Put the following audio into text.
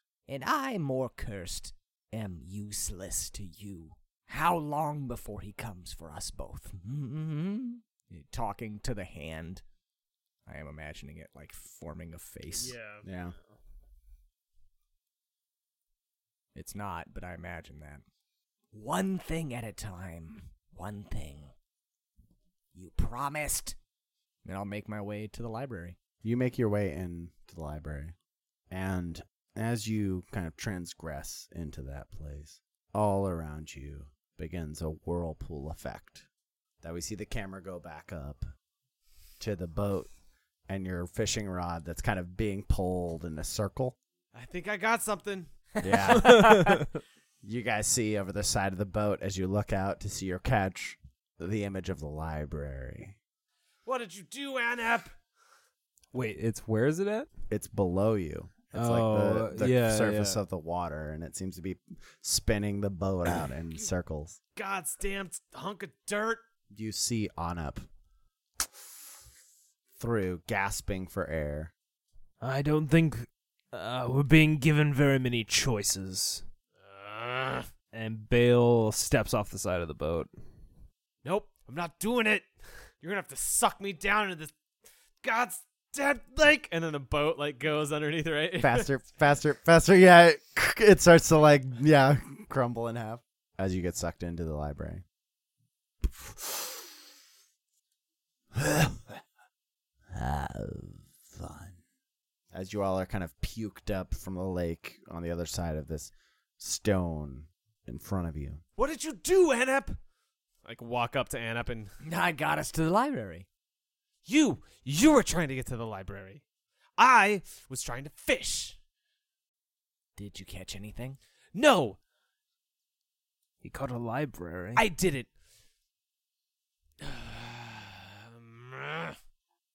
And I, more cursed, am useless to you. How long before he comes for us both? Mm-hmm. Talking to the hand. I am imagining it like forming a face. Yeah. It's not, but I imagine that. One thing at a time. One thing. You promised. Then I'll make my way to the library. You make your way into the library, and as you kind of transgress into that place, all around you begins a whirlpool effect. That we see the camera go back up to the boat and your fishing rod that's kind of being pulled in a circle. I think I got something. Yeah. you guys see over the side of the boat as you look out to see your catch the image of the library. What did you do, Anep? Wait, it's where is it at? it's below you. It's Oh, like the, the yeah, surface yeah. of the water, and it seems to be spinning the boat out in circles. God's damn hunk of dirt. You see on up through, gasping for air. I don't think uh, we're being given very many choices. Ugh. And Bale steps off the side of the boat. nope, I'm not doing it. You're gonna have to suck me down into this God's damn lake. And then the boat like goes underneath, right? Faster, faster, faster. Yeah, it, it starts to like yeah crumble in half as you get sucked into the library. Have fun. As you all are kind of puked up from the lake on the other side of this stone in front of you. what did you do, Anep? Like walk up to Anep and I got us to the library. you, you were trying to get to the library. I was trying to fish. Did you catch anything? No, He caught a library. I did it.